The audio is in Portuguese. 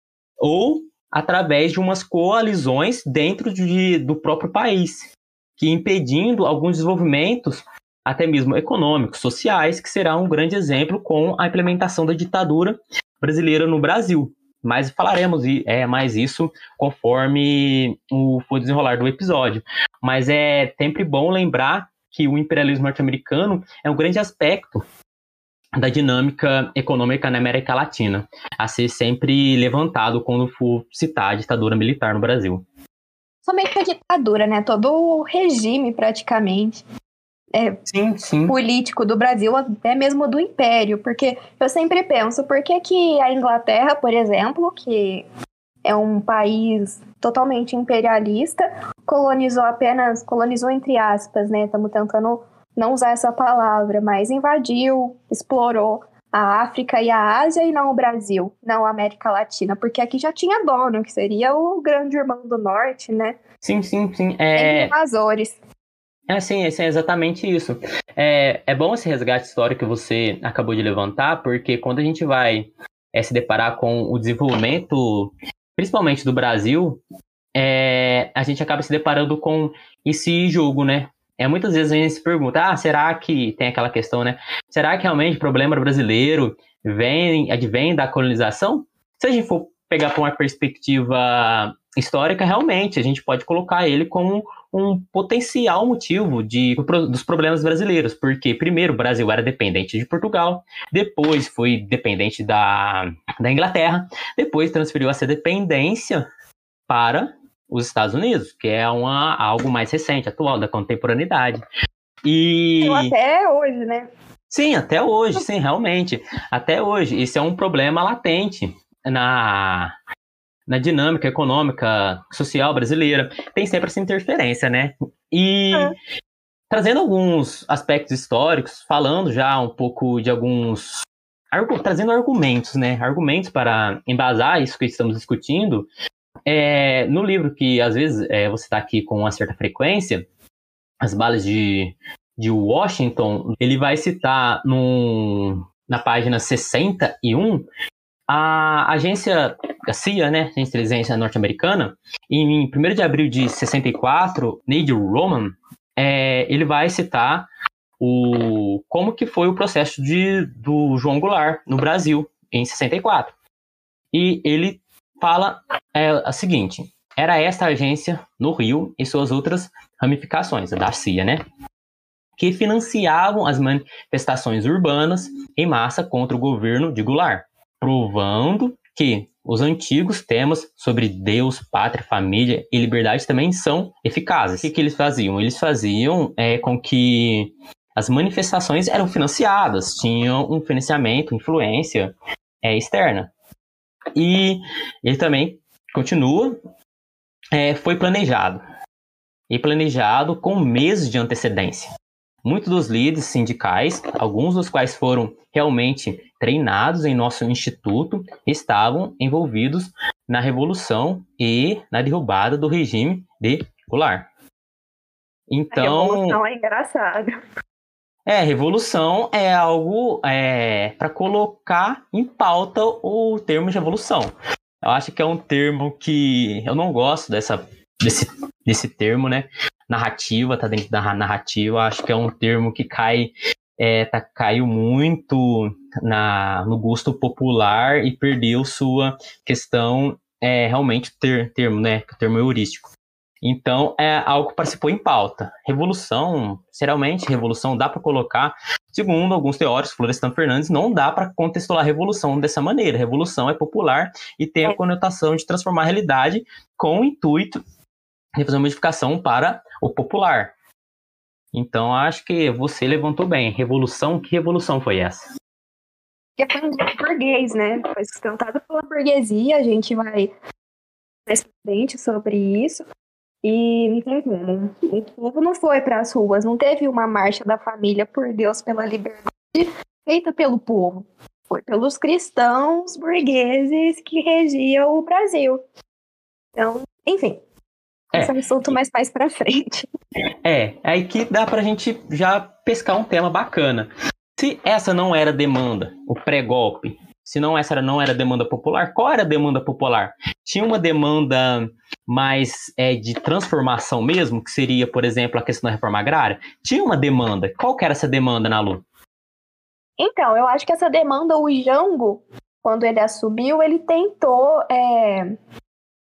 ou através de umas coalizões dentro de, do próprio país, que impedindo alguns desenvolvimentos, até mesmo econômicos, sociais, que será um grande exemplo com a implementação da ditadura brasileira no Brasil. Mas falaremos é, mais isso conforme o for desenrolar do episódio. Mas é sempre bom lembrar que o imperialismo norte-americano é um grande aspecto da dinâmica econômica na América Latina, a ser sempre levantado quando for citar a ditadura militar no Brasil. Somente a ditadura, né? Todo o regime, praticamente. É, sim, sim. político do Brasil, até mesmo do Império, porque eu sempre penso, por que, que a Inglaterra, por exemplo, que é um país totalmente imperialista, colonizou apenas, colonizou entre aspas, né? Estamos tentando não usar essa palavra, mas invadiu, explorou a África e a Ásia e não o Brasil, não a América Latina, porque aqui já tinha dono, que seria o grande irmão do norte, né? Sim, sim, sim. É... Azores. É, sim, é exatamente isso. É, é bom esse resgate histórico que você acabou de levantar, porque quando a gente vai é, se deparar com o desenvolvimento, principalmente do Brasil, é, a gente acaba se deparando com esse jogo, né? é, muitas vezes a gente se pergunta, ah, será que tem aquela questão, né? Será que realmente o problema brasileiro vem, advém da colonização? Se a gente for pegar por uma perspectiva histórica, realmente a gente pode colocar ele como um potencial motivo de, dos problemas brasileiros, porque primeiro o Brasil era dependente de Portugal, depois foi dependente da, da Inglaterra, depois transferiu essa dependência para os Estados Unidos, que é uma, algo mais recente, atual, da contemporaneidade. E... Até hoje, né? Sim, até hoje, sim, realmente. Até hoje. Isso é um problema latente na, na dinâmica econômica, social brasileira. Tem sempre essa interferência, né? E é. trazendo alguns aspectos históricos, falando já um pouco de alguns. trazendo argumentos, né? Argumentos para embasar isso que estamos discutindo. É, no livro que às vezes é, você está aqui com uma certa frequência, As Balas de, de Washington, ele vai citar num, na página 61 a agência a CIA, né, a inteligência norte-americana, em 1 de abril de 64, Neil Roman, é, ele vai citar o, como que foi o processo de, do João Goulart no Brasil, em 64. E ele fala é, a seguinte, era esta agência no Rio e suas outras ramificações, da CIA, né? Que financiavam as manifestações urbanas em massa contra o governo de Goulart provando que os antigos temas sobre Deus, pátria, família e liberdade também são eficazes. O que, que eles faziam? Eles faziam é, com que as manifestações eram financiadas, tinham um financiamento, influência é, externa. E ele também continua, é, foi planejado. E planejado com meses de antecedência. Muitos dos líderes sindicais, alguns dos quais foram realmente treinados em nosso instituto, estavam envolvidos na revolução e na derrubada do regime de Goulart. Então, a revolução é engraçado. É, revolução é algo é, para colocar em pauta o termo de revolução. Eu acho que é um termo que eu não gosto dessa, desse, desse termo, né? Narrativa, tá dentro da narrativa. Acho que é um termo que cai, é, tá, caiu muito na, no gosto popular e perdeu sua questão é, realmente ter termo, né? Termo heurístico. Então, é algo para se pôr em pauta. Revolução, seriamente, revolução dá para colocar, segundo alguns teóricos, Florestan Fernandes, não dá para contextualizar a revolução dessa maneira. Revolução é popular e tem a é. conotação de transformar a realidade com o intuito de fazer uma modificação para o popular. Então, acho que você levantou bem. Revolução, que revolução foi essa? Que foi um burguês, né? Foi sustentado pela burguesia, a gente vai mais frente sobre isso. E não. O povo não foi para as ruas, não teve uma marcha da família por Deus pela liberdade feita pelo povo. Foi pelos cristãos burgueses que regiam o Brasil. Então, enfim. Esse é assunto mais mais pra frente. É, aí que dá pra gente já pescar um tema bacana. Se essa não era demanda, o pré-golpe, se não essa não era demanda popular, qual era a demanda popular? Tinha uma demanda mais é, de transformação mesmo, que seria, por exemplo, a questão da reforma agrária? Tinha uma demanda. Qual que era essa demanda, Nalu? Então, eu acho que essa demanda, o Jango, quando ele assumiu, ele tentou é,